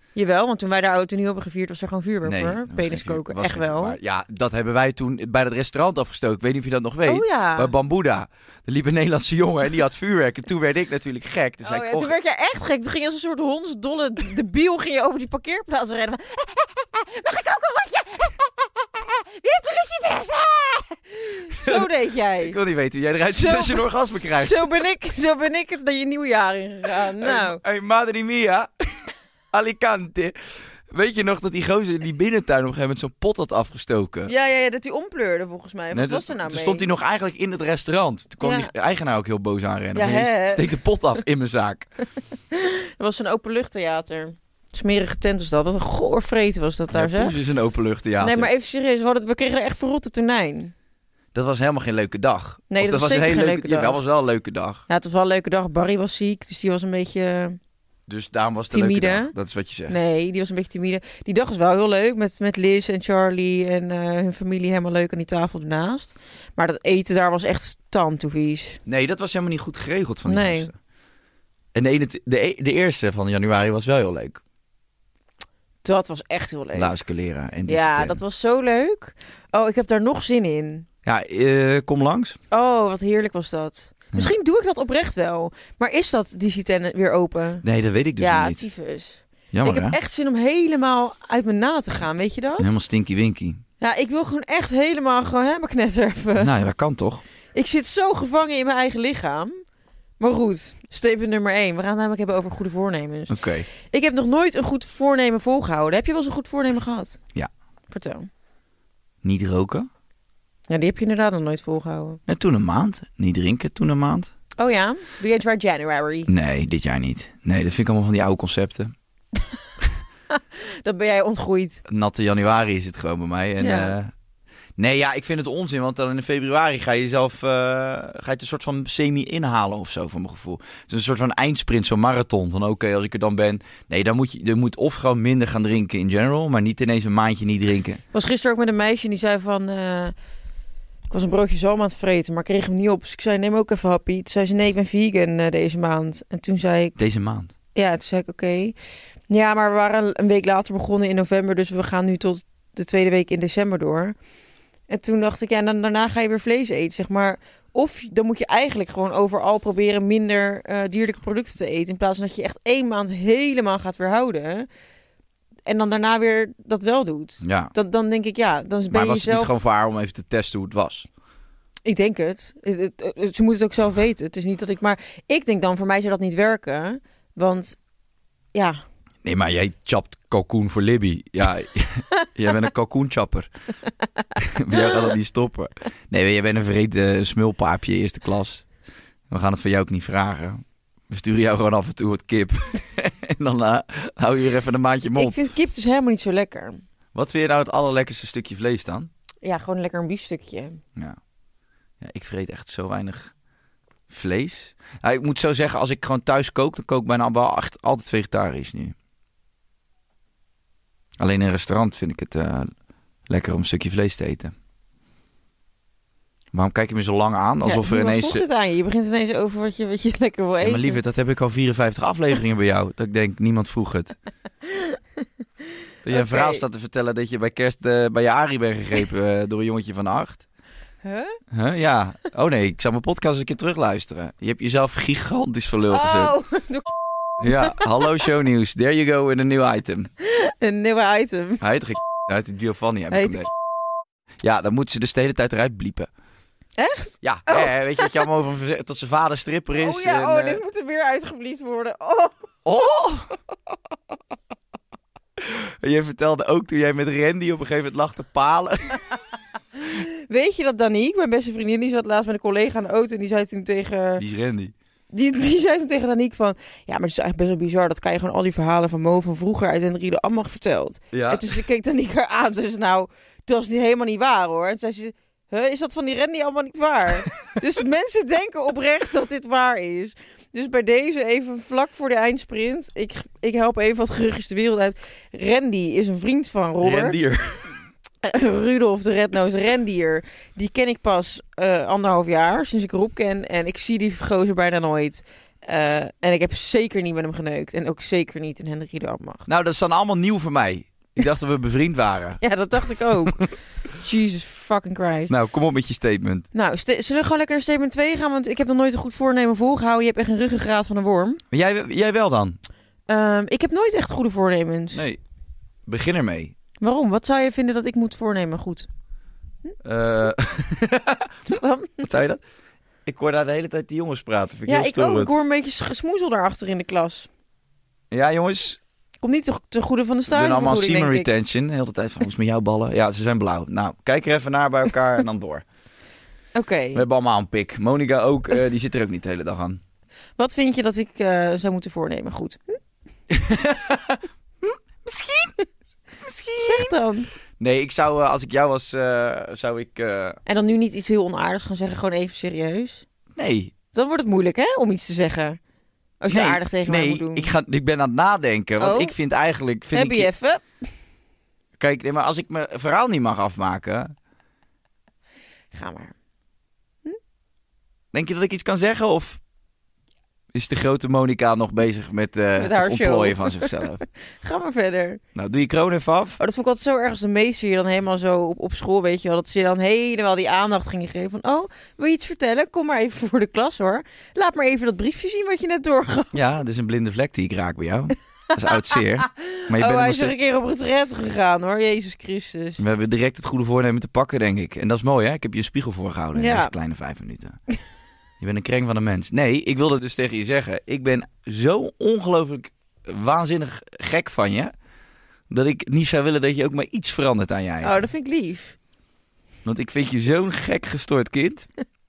Jawel, want toen wij de auto nieuw hebben gevierd, was er gewoon vuurwerk Nee, dat hoor. was Penis geen vuur- koken, was echt geen vuur. wel. Maar ja, dat hebben wij toen bij dat restaurant afgestoken. Ik weet niet of je dat nog weet. Oh ja. Bij Bambuda. Er liep een Nederlandse jongen en die had vuurwerk. En toen werd ik natuurlijk gek. Dus Oh zei ik, ja, "Och, toen werd je echt gek. Toen ging je als een soort hondsdolle debiel ging je over die parkeerplaats rennen. Mag ik ook een rondje? Wie heeft de lucifers? Zo deed ik jij. wil niet weten hoe jij eruit ziet Zo- als je een orgasme krijgt. Zo ben ik, zo ben ik het naar je nieuwe jaar ingegaan. Eh, Nou, Hey, hey, madre mia. Alicante. Weet je nog dat die gozer in die binnentuin op een gegeven moment zo'n pot had afgestoken? ja, ja, ja dat hij ompleurde volgens mij. Wat eh. Nee, dat- was er nou toen mee? stond hij nog eigenlijk in het restaurant. Toen kwam Ja. die eigenaar ook heel boos aanrennen. Ja, Van, hè? "Je Steek de pot af in mijn zaak. Dat was een openluchttheater. Smerige tent was dat. Wat een goor vreten was dat daar, Ja, zeg. Poes is een openluchttheater. Nee, maar even serieus. We, hadden, we kregen er echt verrotte tonijn. Dat was helemaal geen leuke dag. Nee, Of dat was een zeker hele geen leuke, leuke dag. Jawel, was wel een leuke dag. Ja, het was wel een leuke dag. Barry was ziek, dus die was een beetje... Dus daarom was het een Timide. leuke dag. Dat is wat je zegt. Nee, die was een beetje timide. Die dag was wel heel leuk met, met Liz en Charlie en eh, hun familie helemaal leuk aan die tafel ernaast. Maar dat eten daar was echt tandtoevies. Nee, dat was helemaal niet goed geregeld van die Nee. gasten. En de, ene, de, e- de eerste van januari was wel heel leuk. Dat was echt heel leuk. Laus Calera en ja, Dissident. dat was zo leuk. Oh, ik heb daar nog zin in. Ja, eh, kom langs. Oh, wat heerlijk was dat. Misschien doe ik dat oprecht wel. Maar is dat Digiten weer open? Nee, dat weet ik dus nog ja, niet. tyfus. Jammer, ik heb hè? echt zin om helemaal uit mijn na te gaan, weet je dat? Helemaal stinky winky. Ja, ik wil gewoon echt helemaal gewoon hè, mijn knetter even. Nou, ja, dat kan toch? Ik zit zo gevangen in mijn eigen lichaam. Maar goed, statement nummer 1. We gaan het namelijk hebben over goede voornemens. Oké. Ik heb nog nooit een goed voornemen volgehouden. Heb je wel eens een goed voornemen gehad? Ja. Vertel. Niet roken. Ja, die heb je inderdaad nog nooit volgehouden. En toen een maand. Niet drinken, toen een maand. Oh ja? Doe jij Dry January? Nee, dit jaar niet. Nee, dat vind ik allemaal van die oude concepten. Dat ben jij ontgroeid. natte januari is het gewoon bij mij. En, Ja. eh, nee, ja, ik vind het onzin, want dan in februari ga je jezelf eh, ga je het een soort van semi inhalen of zo, van mijn gevoel. Het is een soort van eindsprint, zo'n marathon. Van oké, als ik er dan ben. Nee, dan moet je, je moet of gewoon minder gaan drinken in general, maar niet ineens een maandje niet drinken. Ik was gisteren ook met een meisje en die zei van... eh, ik was een broodje zalm aan het vreten, maar ik kreeg hem niet op. Dus ik zei, neem ook even happy. Toen zei ze, nee, ik ben vegan eh, deze maand. En toen zei ik, Deze maand. Ja, toen zei ik oké. Ja, maar we waren een week later begonnen in november, dus we gaan nu tot de tweede week in december door. En toen dacht ik, ja, dan, daarna ga je weer vlees eten, zeg maar. Of dan moet je eigenlijk gewoon overal proberen minder eh, dierlijke producten te eten. In plaats van dat je echt één maand helemaal gaat weerhouden. En dan daarna weer dat wel doet. Ja. Dan, dan denk ik, ja, dan ben Maar je was het jezelf... niet gewoon voor haar om even te testen hoe het was? Ik denk het. Het- het- het- Ze moet het ook zelf weten. Het is niet dat ik... Maar ik denk dan, voor mij zou dat niet werken. Want, ja, Nee, maar jij chapt kalkoen voor Libby. Ja, jij bent een kalkoenchapper. Maar jij gaat dat niet stoppen. Nee, maar jij bent een vergeten smulpaapje eerste klas. We gaan het van jou ook niet vragen. We sturen jou gewoon af en toe wat kip. en dan eh, hou je hier even een maandje mond. Ik vind kip dus helemaal niet zo lekker. Wat vind je nou het allerlekkerste stukje vlees dan? Ja, gewoon lekker een biefstukje. Ja. ja ik vreet echt zo weinig vlees. Nou, ik moet zo zeggen, als ik gewoon thuis kook, dan kook ik bijna wel echt altijd vegetarisch nu. Alleen in een restaurant vind ik het eh, lekker om een stukje vlees te eten. Waarom kijk je me zo lang aan? Alsof ja, er niemand ineens... vroeg dit aan je. Je begint ineens over wat je, wat je lekker wil Ja, eten. maar lieverd, dat heb ik al 54 afleveringen bij jou. Dat ik denk, niemand vroeg het. Dat je een Oké. verhaal staat te vertellen dat je bij kerst eh, bij je Ari bent gegrepen eh, door een jongetje van acht. Huh? Huh? Ja. Oh nee, ik zou mijn podcast eens een keer terugluisteren. Je hebt jezelf gigantisch voor lul gezet. Oh, Ja, hallo shownieuws. There you go in een nieuw item. een nieuwe item. Hij heet, ge- hij heet Giovanni. Heb Hij ik heet ontdekt. ja, dan moeten ze dus de hele tijd eruit bliepen. Echt? Ja, hè, weet je wat je allemaal over verzet? Dat zijn vader stripper is. oh en, ja, oh, eh, dit moet er weer uitgeblieft worden. Oh, Oh! Je vertelde ook toen jij met Randy op een gegeven moment lag te palen. weet je dat Danique, mijn beste vriendin, die zat laatst met een collega aan de auto en die zei toen tegen, Wie is Randy? die, die zei toen tegen Danique van, ja, maar het is eigenlijk best wel bizar, dat kan je gewoon al die verhalen van Mo van vroeger uit en Riede allemaal verteld. Ja. En toen keek Danique haar aan, zei ze nou, dat is niet, helemaal niet waar hoor. En toen zei ze, "Huh, is dat van die Randy allemaal niet waar? dus mensen denken oprecht dat dit waar is. Dus bij deze even vlak voor de eindsprint, ik, ik help even wat geruchtjes de wereld uit. Randy is een vriend van Robert. Rendier. Rudolf de Rednoos Rendier. Die ken ik pas eh, anderhalf jaar sinds ik Roep ken. En ik zie die gozer bijna nooit. Eh, en ik heb zeker niet met hem geneukt. En ook zeker niet in Hendrik de Ambacht. Nou, dat is dan allemaal nieuw voor mij. Ik dacht dat we bevriend waren. Ja, dat dacht ik ook. Jesus fucking Christ. Nou, kom op met je statement. Nou, ste- zullen we gewoon lekker naar statement 2 gaan? Want ik heb nog nooit een goed voornemen volgehouden. Je hebt echt een ruggengraat van een worm. Maar jij, jij wel dan? Ehm, ik heb nooit echt goede voornemens. Nee. Begin ermee. Waarom? Wat zou je vinden dat ik moet voornemen goed? Eh Zeg dan. wat zei je dat? Ik hoor daar de hele tijd die jongens praten. Vind ik Ja, heel ik ook. Ik storend. hoor een beetje gesmoezel daarachter in de klas. Ja, jongens. Komt niet te, te goede van de Ze doen allemaal stagevergoeding, semen denk ik. retention. Heel de tijd van, hoe is het met jouw ballen? Ja, ze zijn blauw. Nou, kijk er even naar bij elkaar en dan door. Oké. We hebben allemaal een pik. Monica ook, eh, die zit er ook niet de hele dag aan. Wat vind je dat ik eh, zou moeten voornemen? Goed. Hm? Hm? Misschien. Zeg dan. Nee, ik zou, eh, als ik jou was, eh, zou ik... eh, En dan nu niet iets heel onaardigs gaan zeggen, gewoon even serieus. nee. Dan wordt het moeilijk, hè, om iets te zeggen. Als je nee, aardig tegen nee, mij moet doen. Ik, ga, ik ben aan het nadenken, want Oh. ik vind eigenlijk... Vind Heb ik, je even? Kijk, nee, maar als ik mijn verhaal niet mag afmaken, Ga maar. denk je dat ik iets kan zeggen? Of is de grote Monica nog bezig met, eh, Met haar het ontplooien show. van zichzelf? Ga maar verder. nou, doe je kroon even af. Oh, dat vond ik altijd zo erg als de meester je dan helemaal zo op, op school, weet je wel. Dat ze je dan helemaal die aandacht gingen geven van... Oh, wil je iets vertellen? Kom maar even voor de klas, hoor. Laat maar even dat briefje zien wat je net doorgaf. Ja, dat is een blinde vlek die ik raak bij jou. Dat is oud zeer. Maar je bent oh, er hij nog is er steeds... een keer op retret gegaan, hoor. Jezus Christus. We hebben direct het goede voornemen te pakken, denk ik. En dat is mooi, hè? Ik heb je een spiegel voorgehouden in Ja. deze kleine vijf minuten. Je bent een kreng van een mens. Nee, ik wilde dus tegen je zeggen. Ik ben zo ongelooflijk waanzinnig gek van je... dat ik niet zou willen dat je ook maar iets verandert aan jij. Oh, dat vind ik lief. Want ik vind je zo'n gek gestoord kind.